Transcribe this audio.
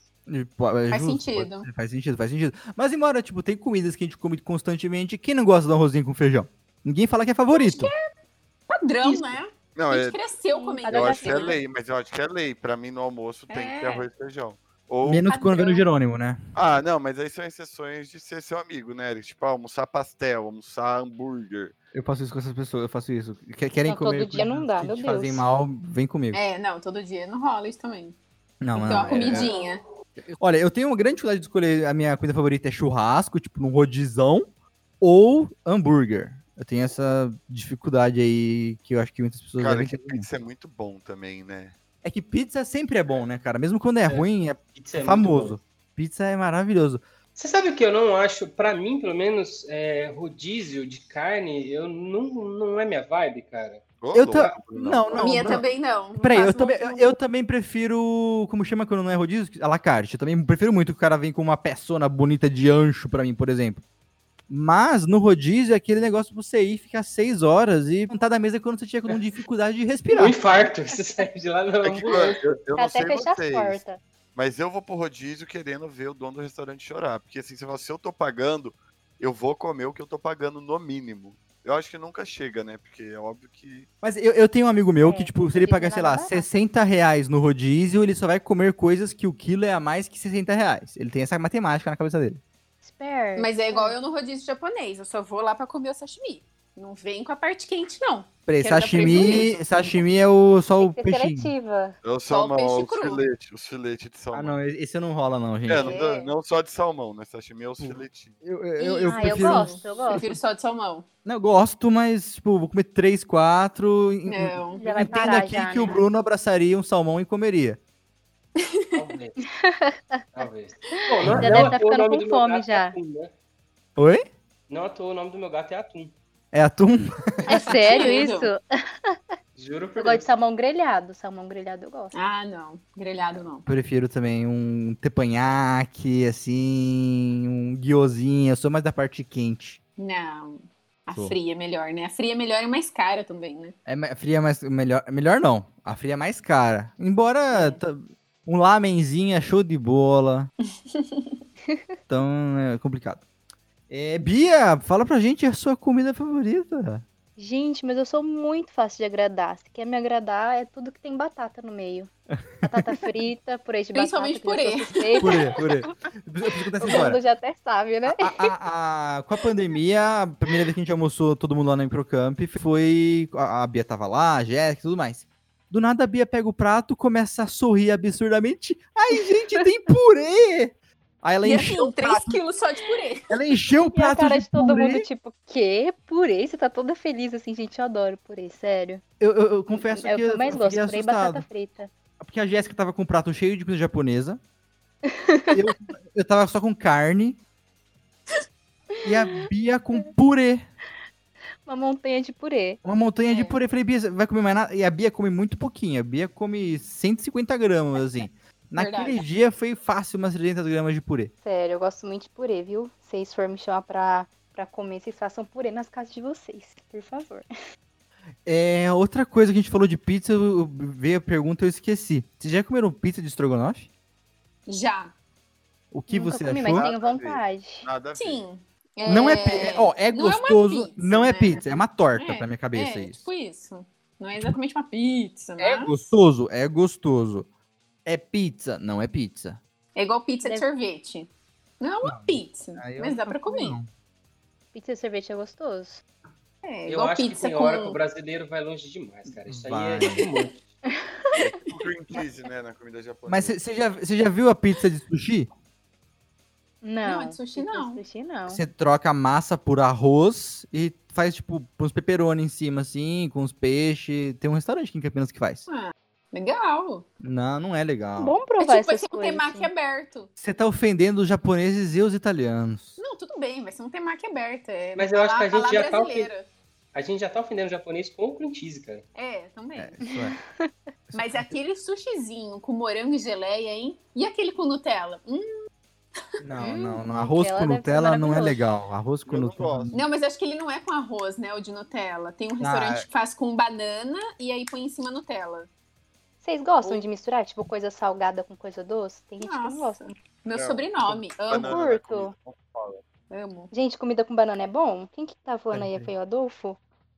E, pô, é Faz justo, pode sentido. ser, Faz sentido, faz sentido. Mas embora, tipo, tem comidas que a gente come constantemente, quem não gosta de um arrozinho com feijão? Ninguém fala que é favorito. Padrão, né? Não, A é, gente cresceu Sim, comendo cada eu vez acho que é mais, né? lei, mas eu acho que é lei. Pra mim, no almoço tem que ter É. arroz e feijão. Ou. Menos que quando vem no padrão. Jerônimo, né? Ah, não, mas aí são exceções de ser seu amigo, né, Eric? Tipo, ah, almoçar pastel, almoçar hambúrguer. Eu faço isso com essas pessoas, eu faço isso. Que- Querem Não, todo comer dia não coisas dá, que meu te Deus. fazem mal, vem comigo. É, não, todo dia não rola isso também. Não, Então, não, a é- comidinha. Olha, eu tenho uma grande dificuldade de escolher. A minha comida favorita é churrasco, tipo, num rodizão, ou hambúrguer. Eu tenho essa dificuldade aí que eu acho que muitas pessoas Cara, devem que ter. pizza é muito bom também, né? É que pizza sempre é bom, né, cara? Mesmo quando é, ruim, é Pizza é muito famoso. boa. Pizza é maravilhoso. Você sabe o que eu não acho, pra mim, pelo menos, é, rodízio de carne, eu não, não é minha vibe, cara. Ô, Eu tô- louco, Brunão. Não, não. Minha não. também não. não Peraí, eu faço também, muito, eu, não. eu também prefiro. Como chama quando não é rodízio? A la carte. Eu também prefiro muito que o cara vem com uma peçona bonita de ancho pra mim, por exemplo. Mas no rodízio é aquele negócio pra você ir ficar seis horas e montar da mesa quando você tiver com dificuldade de Um respirar. infarto, você sai de lá na É que, ambulância. mano, eu, tá eu não Tá Até sei fechar vocês, as portas. mas eu vou pro rodízio querendo ver o dono do restaurante chorar. Porque assim, você fala, se eu tô pagando, eu vou comer o que eu tô pagando no mínimo. Eu acho que nunca chega, né? Porque é óbvio que. Mas eu, eu tenho um amigo meu que, É, tipo, se ele rodízio pagar, não sei dá lá, nada. né? 60 reais no rodízio, ele só vai comer coisas que o quilo é a mais que 60 reais. Ele tem essa matemática na cabeça dele. Espera. Mas é igual eu no rodízio japonês, eu só vou lá pra comer o sashimi. Não vem com a parte quente, não. Peraí, Quero dar sashimi, prejuízo. sashimi é o, só Tem o que ser peixinho. seletiva. Eu Só o é salmão, peixe os cru. filetes, os filetes de Ah, salmão. não, esse não rola, não, gente. É, não, dá- É. não só de salmão, né? Sashimi é os filetinhos. Eu, eu, eu Isso. Ah, eu prefiro. gosto, eu Eu gosto. prefiro só de salmão. Não, eu gosto, mas, tipo, vou comer três, quatro. Hum, en- en- Não. É, Já vai Entendo parar aqui já, que o né? Bruno abraçaria um salmão e comeria. Talvez. Talvez. Bom, não, é, Já não deve à tá toa o ficando nome com do meu fome gato é já. Atum, né? Oi? Não à toa, o nome do meu gato é Atum. É atum? É sério Tudo. isso? Juro por Eu gosto de Deus. salmão grelhado. Salmão grelhado eu gosto. Ah, não. Grelhado não. Prefiro também um tepanhaque, assim, um guiozinho. Eu sou mais da parte quente. Não. A Tô. fria é melhor, né? A fria é melhor e mais cara também, né? É ma- fria mais melhor, melhor não. A fria é mais cara. Embora tá- um lamenzinho é show de bola. então é complicado. É, Bia, fala pra gente a sua comida favorita. Gente, mas eu sou muito fácil de agradar. Se quer me agradar, é tudo que tem batata no meio. Batata frita, purê de batata. Principalmente que eu já tô purê. suspeita. Purê, purê. Eu preciso- eu preciso contar essa Todo mundo história. já até sabe, né? A- a- a- com a pandemia, a primeira vez que a gente almoçou todo mundo lá no Microcamp foi. A, a Bia tava lá, a Jéssica e tudo mais. Do nada a Bia pega o prato, começa a sorrir absurdamente. Ai, gente, tem purê! Aí ela E encheu, assim, 3 quilos só de purê. ela encheu o E a prato cara de, de todo purê. mundo, tipo, quê? Purê? Você tá toda feliz assim, gente. Eu adoro purê, sério. Eu, eu- eu confesso é o que que eu eu mais fiquei gosto, purê e assustado. batata frita. Porque a Jéssica tava com um prato cheio de comida japonesa. eu, eu tava só com carne. E a Bia com purê. Uma montanha de purê. Uma montanha de É. purê. Falei, Bia, você vai comer mais nada? E a Bia come muito pouquinho. A Bia come 150 gramas, assim. Naquele Verdade. dia foi fácil umas 300 gramas de purê. Sério, eu gosto muito de purê, viu? Se vocês forem me chamar pra, pra comer, vocês façam purê nas casas de vocês, por favor. É, outra coisa que a gente falou de pizza, eu, eu- veio a pergunta e eu esqueci. Vocês já comeram pizza de estrogonofe? Já. O que Nunca você comi, achou? mas tenho Nada a ver. vontade. Nada a ver. Sim. Não é, pi- ó, é não é uma gostoso, não é, pizza, pizza, né? é uma torta É, pra minha cabeça É, isso. tipo isso. Não é exatamente uma pizza, né? É gostoso, é gostoso. É pizza, não é pizza. É igual pizza de Deve- sorvete. Não é uma Não, pizza, aí eu mas dá não pra comer. não. Pizza e sorvete é gostoso. É Eu igual acho que pizza tem com. hora que o brasileiro vai longe demais, cara. Isso aí Vai. é tipo muito. O cream cheese, né, na comida japonesa. Mas você já, cê já viu a pizza de sushi? Não, é de sushi, pizza de não. sushi não. Você troca a massa por arroz e faz, tipo, uns peperoni em cima, assim, com uns peixes. Tem um restaurante aqui em Campinas que faz. Legal. Não, não é legal. Bom É provar tipo, vai essas ser um coisas. temaki aberto. Você tá ofendendo os japoneses e os italianos. Não, tudo bem, vai ser um temaki aberto. É Mas eu acho lá- que a gente lá já tá brasileira. A gente já tá ofendendo o japonês com o cream cheese, cara. É, também. É, isso é. Mas aquele sushizinho com morango e geleia, hein? E aquele com Nutella? Hum, Não, Hum, não, não. Arroz Nutella com deve ser Nutella não é maravilhoso. legal. Arroz com Eu não Nutella. gosto. Não, mas acho que ele não é com arroz, né? O de Nutella. Tem Ah, um restaurante é. que faz com banana e aí põe em cima Nutella. Vocês gostam de misturar, tipo, coisa salgada com coisa doce? Tem gente que não Nossa. gosta. Meu Não, sobrenome. Amo, Banana na curto. comida, não fala. amo. Gente, comida com banana é bom? Quem que tá falando aí? Entendi. Foi o Adolfo?